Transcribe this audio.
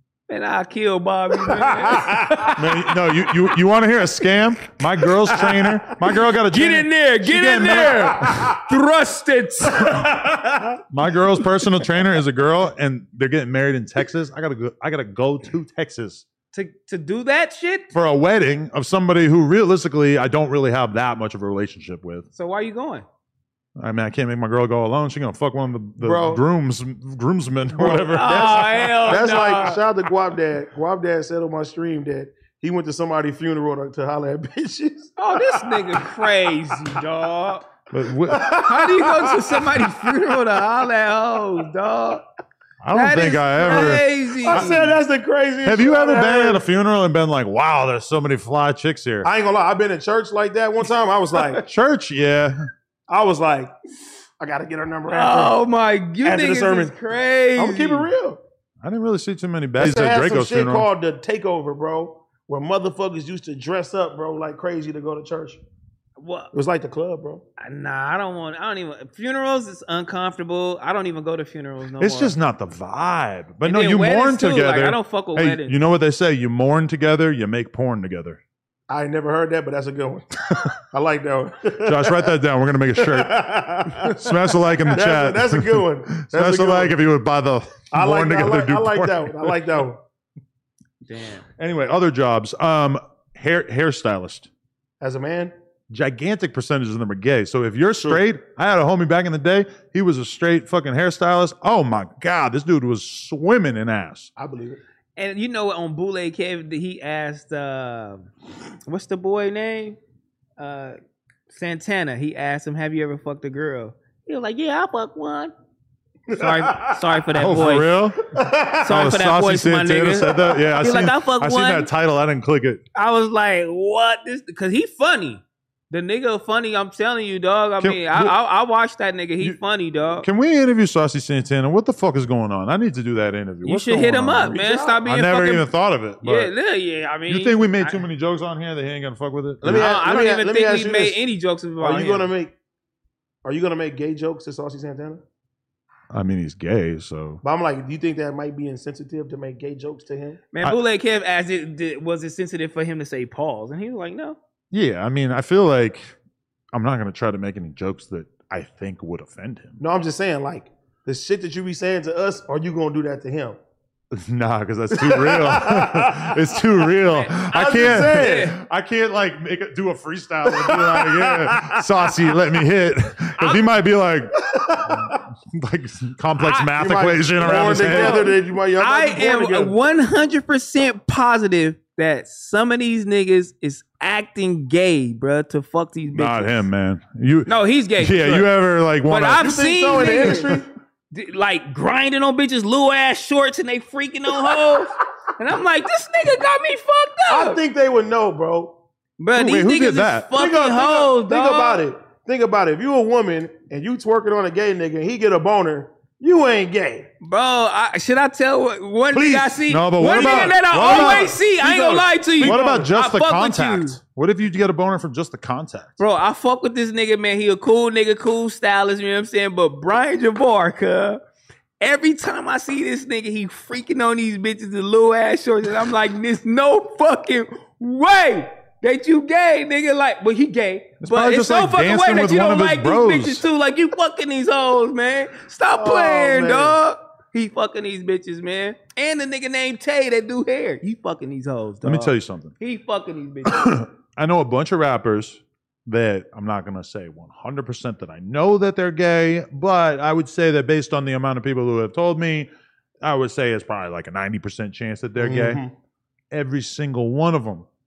And I kill Bobby. man. Man, no, you you, you want to hear a scam? My girl's trainer. My girl got a get trainer. in there. She Get getting in there. mad. Thrust it. My girl's personal trainer is a girl, and they're getting married in Texas. I gotta go. I gotta go to Texas to, to do that shit? for a wedding of somebody who realistically I don't really have that much of a relationship with. So why you going? I mean, I can't make my girl go alone. She gonna fuck one of the, the Bro. grooms groomsmen or whatever. oh, hell That's no. like shout out to Guap Dad. Guap Dad said on my stream that he went to somebody's funeral to, to holler at bitches. Oh, this nigga crazy, dog. But wh- I How do you go to somebody's funeral to holler at hoes, dog? don't That think is I ever. crazy. I said that's the craziest. Have you shit ever I've been at heard. a funeral and been like, "Wow, there's so many fly chicks here"? I ain't gonna lie. I've been in church like that one time. I was like, Church, yeah. I was like, I gotta get her number. After. Oh my, you After the niggas sermon. is crazy. I'm gonna keep it real. I didn't really see too many I baddies used to at have some Draco's shit funeral. called the takeover, bro, where motherfuckers used to dress up, bro, like crazy to go to church. It Well, was like the club, bro. nah, I don't want. I don't even. Funerals is uncomfortable. I don't even go to funerals no it's more. just not the vibe. But And no, then you weddings, mourn too. Like, together. I don't fuck with hey, weddings. you know what they say? You mourn together, you make porn together. I ain't never heard that, but that's a good one. I like that one. Josh, write that down. We're gonna make a shirt. that's, Smash a like in the chat. that's a good one. That's Smash a a, good like if one. you would buy the I mourn like, that- I together. like, do I like porn that one. I together. like that one. damn. Anyway, other jobs. Um, hair hairstylist. As a man, gigantic percentage of them are gay. So if you're straight, I had a homie back in the day. He was a straight fucking hairstylist. Oh my god, this dude was swimming in ass. I believe it. And you know what? On Boule Kev, he asked, uh, "What's the boy name?" Uh, Santana. He asked him, "Have you ever fucked a girl?" He was like, "Yeah, I fucked one." Sorry, sorry for that oh, voice. for real? Sorry oh, for that Saucy voice, my Santana nigga. said that. Yeah, I He's seen, like, I fuck seen one. that title. I didn't click it. I was like, "What this?" Because he funny. The nigga funny. I'm telling you, dog. I Can- mean, I, I I watched that nigga. He You- funny, dog. Can we interview Saucy Santana? What the fuck is going on? I need to do that interview. You What's should hit going him on? up, man. Stop being I never fucking. even thought of it. yeah, But yeah, yeah. I mean, you think we made too I- many jokes on here that he ain't gonna fuck with it? Let me I, ask- let I don't me a- even let me think ask we you made this. any jokes about Are you him. gonna make? Are you gonna make gay jokes to Saucy Santana? I mean, he's gay, so But I'm like, do you think that might be insensitive to make gay jokes to him? Man, I- Boule Kev asked, it, did, "Was it sensitive for him to say pause?" And he was like, "No." yeah. I mean, I feel like I'm not gonna try to make any jokes that I think would offend him. No, I'm just saying, like, the shit that you be saying to us, are you gonna do that to him? Nah, because that's too real. it's too real. I just can't. saying. I can't like make a, do a freestyle and be like, "Yeah, saucy, let me hit," because he might be like, like complex I- math You might equation around born his together head. that you might- y'all I might be born am together. one hundred percent positive that some of these niggas is acting gay, bruh, to fuck these bitches. Not him, man. You. No, he's gay. yeah, sure. you ever like want But to? I've You think seen so in the niggas industry? d- like grinding on bitches, little ass shorts, and they freaking on hoes. and I'm like, this nigga got me fucked up. I think they would know, bro. Bruh, Who- these wait, who niggas did is that? fucking Think, of- hoes, think, of- think dog. about it. Think about it. If you a woman and you twerking on a gay nigga and he get a boner, you ain't gay. Bro, I, should I tell what, one Please. nigga I see? No, but what one about- nigga that I what about- always see. I Speak ain't gonna on lie it. to you. What about I just the fuck with you. contact? What if you get a boner from just the contact? Bro, I fuck with this nigga, man. He a cool nigga, cool stylist, you know what I'm saying? But Brian Javar, cuh, every time I see this nigga, he freaking on these bitches in little ass shorts. And I'm like, there's no fucking way that you gay, nigga. Like, but he gay. but probably it's just no like fucking dancing way with that you one don't of his like bros. these bitches too. Like, you fucking these hoes, man. Stop Oh, playing, man. dog. He fucking these bitches, man. And the nigga named Tay that do hair. He fucking these hoes, dog. Let me tell you something. He fucking these bitches. I know a bunch of rappers that I'm not going to say 100% that I know that they're gay, but I would say that based on the amount of people who have told me, I would say it's probably like a 90% chance that they're gay. Every single one of them